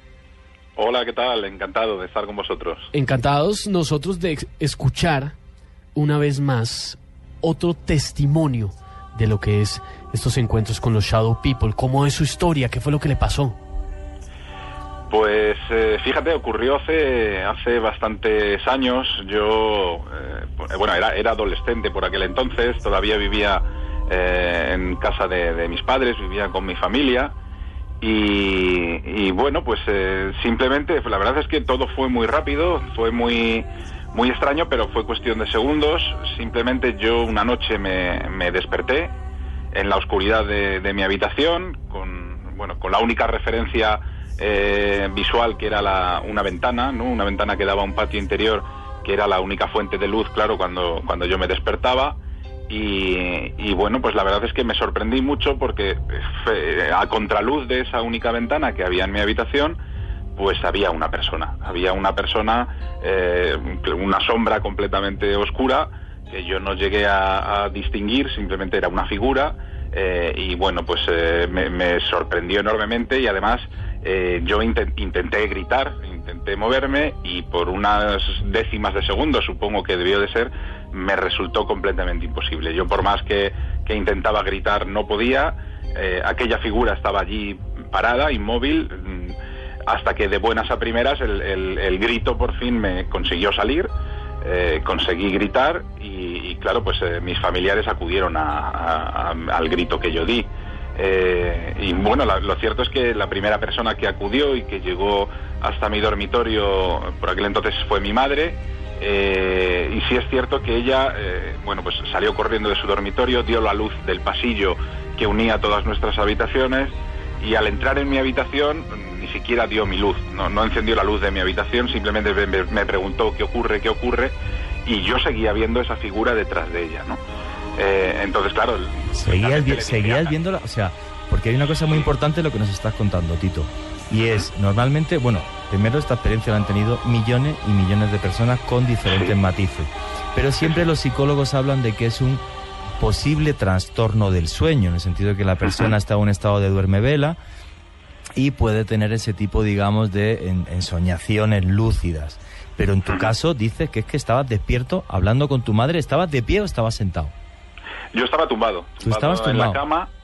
Hola, ¿qué tal? Encantado de estar con vosotros. Encantados nosotros de escuchar una vez más otro testimonio de lo que es estos encuentros con los Shadow People. ¿Cómo es su historia? ¿Qué fue lo que le pasó? Pues eh, fíjate, ocurrió hace, hace bastantes años. Yo, eh, bueno, era, era adolescente por aquel entonces, todavía vivía eh, en casa de, de, mis padres, vivía con mi familia. Y, bueno, pues eh, simplemente, la verdad es que todo fue muy rápido, fue muy, muy extraño, pero fue cuestión de segundos. Simplemente yo una noche me, me desperté en la oscuridad de, de, mi habitación, con, bueno, con la única referencia eh, visual que era la, una ventana, ¿no? una ventana que daba a un patio interior, que era la única fuente de luz, claro, cuando, cuando yo me despertaba. Y, bueno, pues la verdad es que me sorprendí mucho porque a contraluz de esa única ventana que había en mi habitación, pues había una persona, había una persona, eh, una sombra completamente oscura que yo no llegué a, distinguir, simplemente era una figura eh, y bueno, pues eh, me, sorprendió enormemente y además eh, yo intent, intenté gritar, intenté moverme y por unas décimas de segundo, supongo que debió de ser, me resultó completamente imposible. Yo por más que, que intentaba gritar no podía, eh, aquella figura estaba allí parada, inmóvil, hasta que de buenas a primeras el, el, grito por fin me consiguió salir. Eh, conseguí gritar y, y claro, pues eh, mis familiares acudieron a, al grito que yo di. Eh, y bueno, la, lo cierto es que la primera persona que acudió y que llegó hasta mi dormitorio, por aquel entonces fue mi madre, eh, y sí es cierto que ella, eh, bueno, pues salió corriendo de su dormitorio, dio la luz del pasillo que unía todas nuestras habitaciones y al entrar en mi habitación ni siquiera dio mi luz, no, no encendió la luz de mi habitación, simplemente me, me, preguntó qué ocurre, qué ocurre y yo seguía viendo esa figura detrás de ella, ¿no? Eh, entonces, claro... Seguías, vi seguías viéndola, o sea, porque hay una cosa muy importante lo que nos estás contando, Tito, y es, normalmente, bueno, primero esta experiencia la han tenido millones y millones de personas con diferentes sí. matices, pero siempre los psicólogos hablan de que es un posible trastorno del sueño, en el sentido de que la persona está en un estado de duerme vela y puede tener ese tipo, digamos, de en, ensoñaciones lúcidas. Pero en tu caso dices que es que estabas despierto hablando con tu madre, ¿estabas de pie o estabas sentado? Yo estaba tumbado, ¿Tú estabas en tumbado? la cama